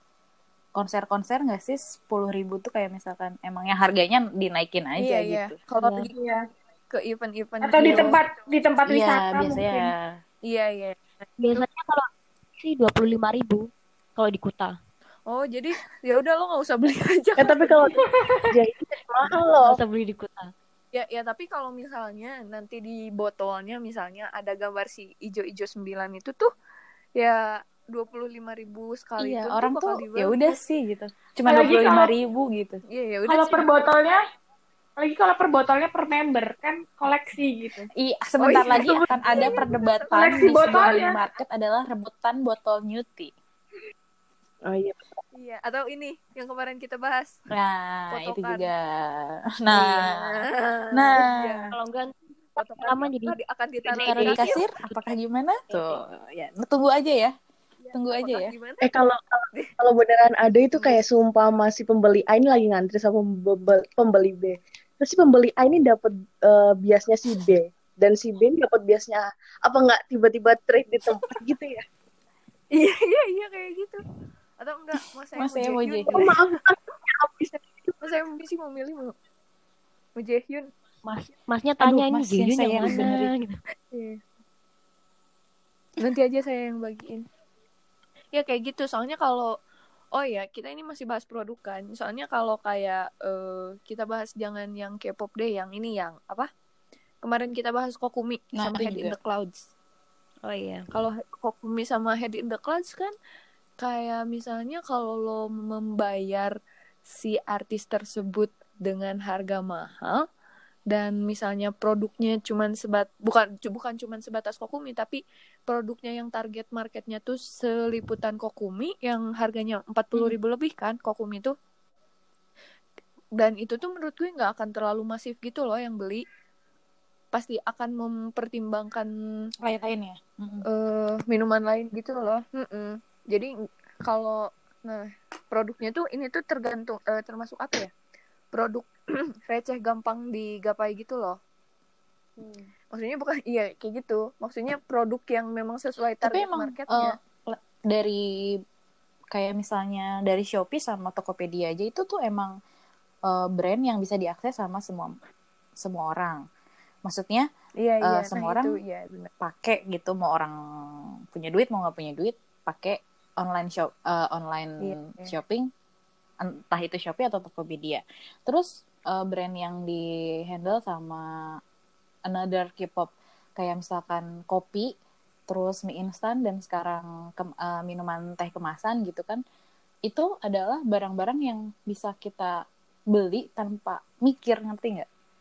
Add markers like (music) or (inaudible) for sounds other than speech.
konser-konser nggak sih sepuluh ribu tuh kayak misalkan emangnya harganya dinaikin aja Iya, iya. gitu Kalau Iya. di- Iya. ke event-event Atau di gitu. tempat di tempat iya wisata biasanya mungkin. Iya, iya. Biasanya kalau sih 25.000 kalau di Kuta. Oh, jadi ya udah lo nggak usah beli (laughs) aja. Ya tapi kalau (laughs) jahit mahal loh. Oh. Bisa beli di Kuta. Ya, ya tapi kalau misalnya nanti di botolnya misalnya ada gambar si ijo-ijo sembilan itu tuh ya dua puluh lima ribu sekali iya itu orang bakal tuh dibantu. ya udah sih gitu cuma dua Apalagi puluh kalau- lima ribu gitu Iya, ya udah. Kalau sih. per botolnya lagi kalau per botolnya per member kan koleksi gitu. Iya, sebentar Oh, iya, lagi akan ada perdebatan Koleksi di sebuah botolnya. minimarket adalah rebutan botol Newty. Oh iya. Iya, atau ini yang kemarin kita bahas. Nah, Potokan. itu juga. Nah, nah. kan. Iya. Kalau enggak Potongan Lama apa jadi akan ditaruh Taruh di kasir, apakah gimana tuh? Ya, tunggu aja ya. Tunggu aja Apakah ya. (laughs) Gimana? Eh kalau kalau- kalau beneran ada itu kayak sumpah masih pembeli A ini lagi ngantri sama pembel- pembeli B. Terus si pembeli A ini dapat eh, biasnya si B dan si B ini dapat biasnya A. apa nggak tiba-tiba trade di tempat (laughs) gitu ya? Iya, iya, iya kayak gitu. Atau enggak, mau saya Mau saya mau Jaehyun. Jaehyun. Oh maaf, habis Mau saya mau sih mau milih mau. Mau Jaehyun. mas masnya tanya Aduh, ini Mas, yang Jaehyun saya yang yang benerin. mana gitu. Iya. Nanti aja saya yang bagiin. Ya kayak gitu. Soalnya kalau oh ya, kita ini masih bahas produk kan. Soalnya kalau kayak eh, kita bahas jangan yang K-pop deh, yang ini yang apa? Kemarin kita bahas Kokumi Nah, sama itu Head in juga. the Clouds. Oh iya. Kalau He- Kokumi sama Head in the Clouds kan kayak misalnya kalau lo membayar si artis tersebut dengan harga mahal dan misalnya produknya cuman sebat bukan cu- bukan cuman sebatas kokumi tapi produknya yang target marketnya tuh seliputan kokumi yang harganya 40.000 ribu lebih kan kokumi itu dan itu tuh menurut gue nggak akan terlalu masif gitu loh yang beli pasti akan mempertimbangkan Lain-lain ya. Mm-mm. eh minuman lain gitu loh. Mm-mm. Jadi kalau nah produknya tuh ini tuh tergantung eh, termasuk apa ya? Produk (clears throat) receh gampang digapai gitu loh. Hmm. Maksudnya bukan (laughs) iya kayak gitu. Maksudnya produk yang memang sesuai target Tapi emang marketnya. eh, le- dari kayak misalnya dari Shopee sama Tokopedia aja itu tuh emang eh, brand yang bisa diakses sama semua semua orang. Maksudnya iya eh, iya nah semua orang itu iya benar. pakai gitu mau orang punya duit mau nggak punya duit pakai online shop eh, online Iya. shopping entah itu Shopee atau Tokopedia. Terus eh, brand yang di handle sama another K-pop kayak misalkan kopi, terus mie instan dan sekarang kem- eh, minuman teh kemasan gitu kan. Itu adalah barang-barang yang bisa kita beli tanpa mikir ngerti nggak?